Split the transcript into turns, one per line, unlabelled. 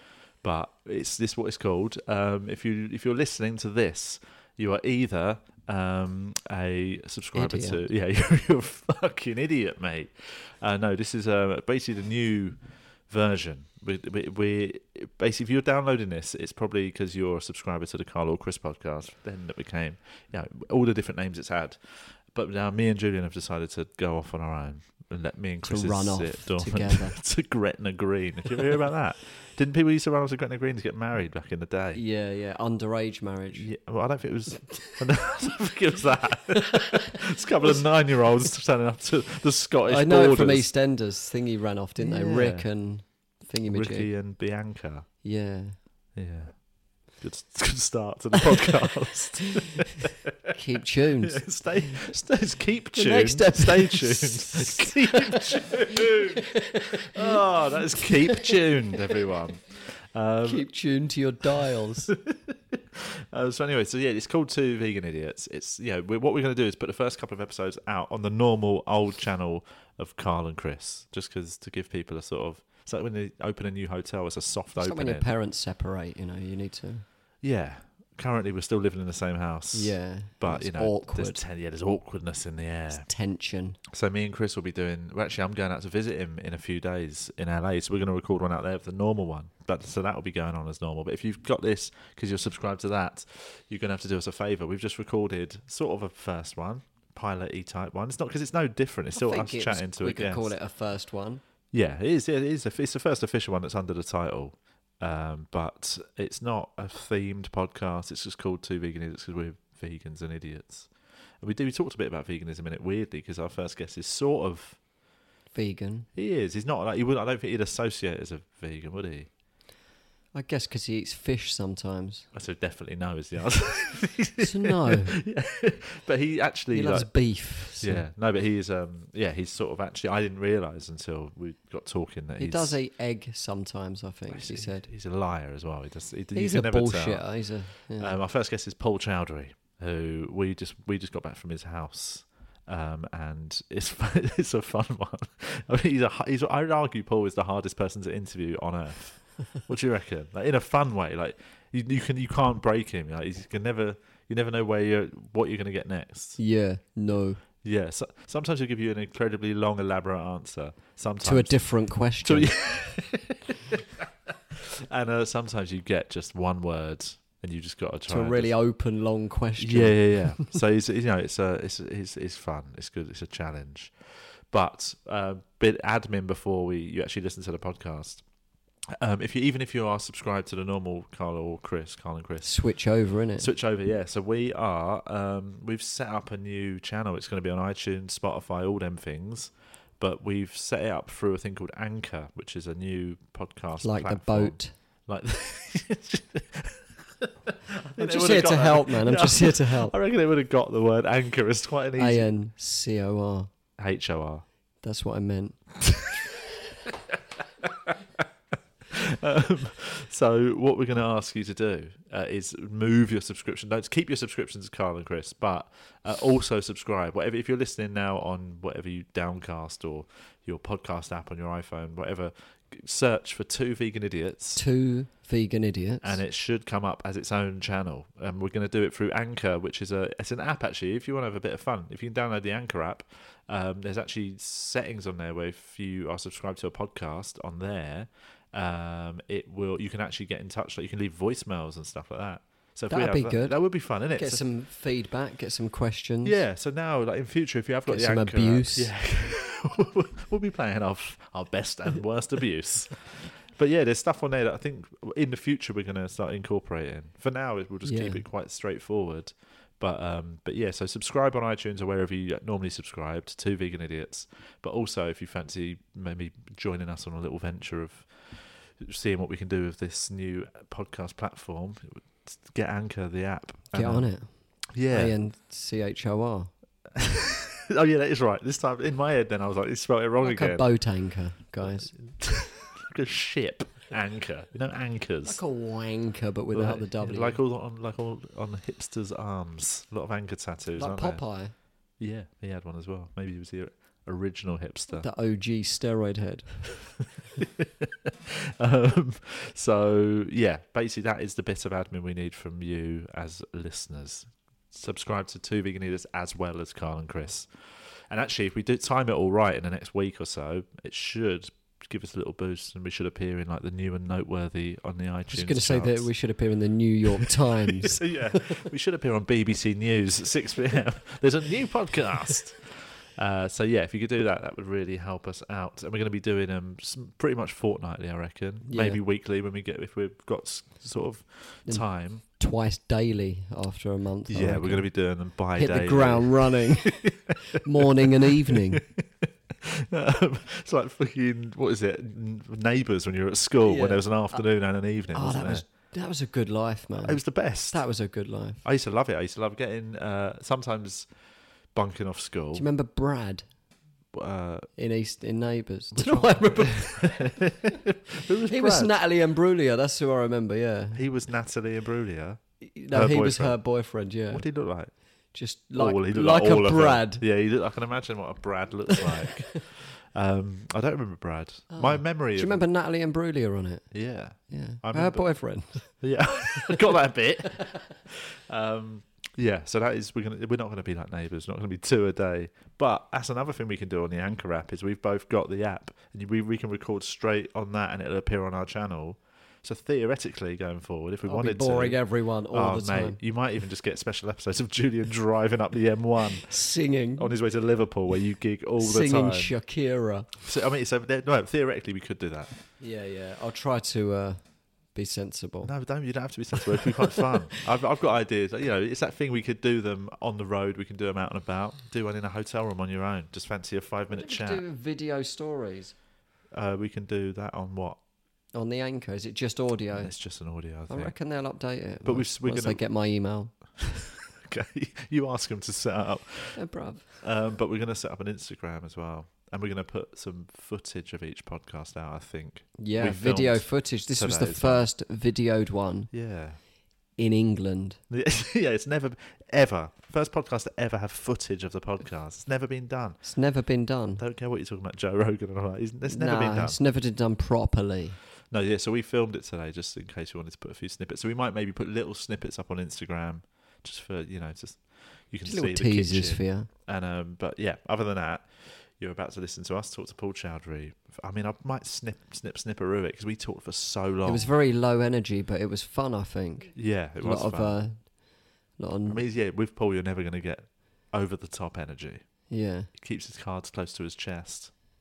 but it's this what it's called. Um, if you if you're listening to this, you are either um, a subscriber
Idiot.
to yeah you're, you're a fucking idiot, mate. Uh, no, this is uh, basically the new version. We, we, we basically, if you're downloading this, it's probably because you're a subscriber to the Carl or Chris podcast. Then that became, yeah, all the different names it's had. But now me and Julian have decided to go off on our own and let me and
To
Chris
run
sit
off
dormant
together.
to Gretna Green. Did you ever hear about that? Didn't people used to run off to Gretna Green to get married back in the day?
Yeah, yeah. Underage marriage.
Yeah, well, I don't think it was. I don't think it was that. it's a couple of nine-year-olds standing up to the Scottish.
I know it
borders.
from EastEnders. Thingy ran off, didn't they?
Yeah.
Rick and Thingy
Ricky and Bianca.
Yeah.
Yeah. Good, good start to the podcast.
Keep tuned.
stay, stay, keep
The
tuned.
next ep-
stay tuned. keep tuned. Oh, that is keep tuned, everyone. Um,
Keep tuned to your dials.
Uh, so anyway, so yeah, it's called Two Vegan Idiots. It's yeah, we, what we're going to do is put the first couple of episodes out on the normal old channel of Carl and Chris, just because to give people a sort of it's like when they open a new hotel, it's a soft
it's like when your
opening.
parents separate, you know, you need to.
yeah, currently we're still living in the same house.
Yeah.
but
it's
you know, there's
awkward.
ten, yeah, there's awkwardness in the air.
Tension.
So me and Chris will be doing. Well, actually, I'm going out to visit him in a few days in LA. So we're going to record one out there for the normal one. But so that will be going on as normal. But if you've got this because you're subscribed to that, you're going to have to do us a favor. We've just recorded sort of a first one, pilot e type one. It's not because it's no different. It's still
I
us
think it was-
chatting to
We
a
could
guest.
call it a first one.
Yeah, it is. It is. a- It's the first official one that's under the title. Um, but it's not a themed podcast. It's just called Two Vegan Idiots because we're vegans and idiots. And we do. We talked a bit about veganism in it weirdly because our first guest is sort of
Vegan.
he is. He's not like he would. I don't think he'd associate as a vegan, would he?
I guess because he eats fish sometimes.
I said definitely no is the answer.
So no.
but he actually,
he loves
like-
beef. so-
yeah, no, but he is. Um, yeah, he's sort of actually. I didn't realize until we got talking that
He
he's,
does eat egg sometimes, I think
he's-
he said.
he's a liar as well. He does. He, you
He's
can
a
never tell.
bullshitter. He's a yeah.
Um, our first guest is Paul Chowdhury, who we just we just got back from his house, um, and it's fu- it's a fun one. I mean, he's a hu- he's I would argue Paul is the hardest person to interview on earth. What do you reckon? Like in a fun way, like you, you can you can't break him. Like you can never you never know where you're what you're going to get next.
yeah, no,
Yeah, so, sometimes he'll give you an incredibly long, elaborate answer. Sometimes
to a different question.
To- and uh, sometimes you get just one word, and you just got to try
to a
and
really
just-
open, long question.
Yeah, yeah, yeah. so it's you know it's a it's it's it's fun. It's good. It's a challenge. But uh, bit admin before we you actually listen to the podcast. Um, if you even if you are subscribed to the normal Carl or Chris, Carl and Chris,
Switch over, innit?
switch over. Yeah. So we are um, we've set up a new channel. It's going to be on iTunes, Spotify, all them things. But we've set it up through a thing called Anchor, which is a new podcast.
like
platform.
the boat.
Like
I'm
they
just
would've
here
got
to
that.
help, man. I'm
Yeah.
just here to help.
I reckon they would have got the word anchor as quite an
A
easy
N C O R.
H O R.
That's what I meant.
Um, so what we're going to ask you to do uh, is move your subscription. Don't keep your subscriptions to Carl and Chris, but uh, also subscribe. Whatever if you're listening now on whatever you Downcast or your podcast app on your iPhone, whatever, g- search for Two Vegan Idiots.
Two vegan idiots.
And it should come up as its own channel, and we're going to do it through Anchor, which is a it's an app actually. If you want to have a bit of fun, if you can download the Anchor app, um, there's actually settings on there where if you are subscribed to a podcast on there, um, it will you can actually get in touch. Like you can leave voicemails and stuff like that. So if we
That'd
have
be
that,
good.
That would be fun, isn't it?
get
So-
some feedback. Get some questions.
yeah. So now, like in future, if you have got
Get
the
some
Anchor app,
abuse.
yeah, we'll be playing our our best and worst abuse. But yeah, there's stuff on there that I think in the future we're going to start incorporating. For now, it- we'll just keep
Yeah.
it quite straightforward. But um, but yeah, so subscribe on iTunes or wherever you normally subscribe to Two Vegan Idiots. But also, if you fancy maybe joining us on a little venture of seeing what we can do with this new podcast platform, get Anchor the app.
Get
And, uh,
on it. Oh,
Yeah,
A N C H O R.
Oh yeah, that is right. This time in my head, then I was like, "It's spelled it wrong
Like a
again."
boat anchor, guys.
like a ship. anchor. You know, anchors.
Like a wanker, but without
like,
the W.
Like all on like all on hipsters' arms. A lot of anchor tattoos.
Like
aren't there?
Popeye,
Yeah, he had one as well. Maybe he was the original hipster.
the OG steroid head.
um, so yeah, basically that is the bit of admin we need from you as listeners. Subscribe to Two Vegan Eaters as well as Carl and Chris. And actually, if we do time it all right in the next week or so, it should give us a little boost, and we should appear in like the new and noteworthy on the iTunes.
Just going to say that
charts.
we should appear in the New York Times.
So, yeah, we should appear on BBC News at 6 p.m. There's a new podcast. Uh, so yeah, if you could do that, that would really help us out. And we're going to be doing um some, pretty much fortnightly, I reckon.
Yeah.
Maybe weekly when we get if we've got s- sort of
Then
time.
Twice daily after a month. I
yeah, we're
reckon.
going to be doing them by
hit
day.
the ground running, morning and evening.
Um, it's like fucking what is it? Neighbours when you were at school
Yeah.
when there was an afternoon and an evening.
Oh,
wasn't
that was that was a good life, man.
there? it was the best.
that was a good life.
I used to love it. I used to love getting uh, sometimes bunking off
Do
school.
you remember Brad
Uh,
in East in Neighbours? Do you know why I remember?
who was
He was
Brad?
Natalie Imbruglia. That's who I remember. Yeah.
He was Natalie Imbruglia.
No,
Her
he was
boyfriend.
her boyfriend. Yeah.
What did he look like?
Just like
All- he looked
like,
all
a
of her.
Brad.
Yeah, he looked, I can imagine what a Brad looks like. um, I don't remember Brad. My
Oh.
memory.
Do you
of-
remember Natalie Imbruglia on it?
Yeah,
Yeah.
I
her
remember.
boyfriend.
yeah, got that bit. um, yeah, so that is we're gonna we're not gonna be like neighbours, not gonna be two a day. But that's another thing we can do on the Anchor app is we've both got the app and we we can record straight on that and it'll appear on our channel. So theoretically, going forward, if we
I'll be
wanted
boring
to.
everyone all
oh,
the
mate,
time.
you might even just get special episodes of Julian driving up the M1
Singing.
on his way to Liverpool, where you gig all the
singing
time.
Shakira.
So I mean, so there- no, theoretically we could do that.
Yeah, yeah. I'll try to uh, be sensible.
No, don't you don't have to be sensible. It could be quite fun. I've, I've got ideas. You know, it's that thing we could do them on the road. We can do them out and about. Do one in a hotel room on your own. Just fancy a five minute chat.
do video stories
Uh, we can do that on what?
on the anchor. Is it just audio?
It's just an audio. I
I
think.
reckon they'll update it.
But we-
once,
we're
once
gonna-
they get my email.
Okay, you ask them to set up.
Yeah, bruv.
Um, but we're going to set up an Instagram as well, and we're going to put some footage of each podcast out. I think.
Yeah,
We
video
filmed
footage. This was the
today as well.
first videoed one
Yeah.
in England.
yeah, it's never ever first podcast to ever have footage of the podcast. It's never been done.
It's never been done.
don't care what you're talking about, Joe Rogan and all that. It's, it's never
Nah,
been done.
It's never been done properly.
No, yeah. So we filmed it today, just in case you wanted to put a few snippets. So we might maybe put little snippets up on Instagram, just for you know, just you can
Just
see
little
the
teasers
teasers.
for you.
And um, but yeah, other than that, you're about to listen to us talk to Paul Chowdhury. I mean, I might snip, snip, snipperoo it because we talked for so long.
It was very low energy, but it was fun. I think
yeah, it was
a lot
fun.
of uh, lot on.
I mean, yeah, with Paul, you're never going to get over the top energy.
yeah,
He keeps his cards close to his chest.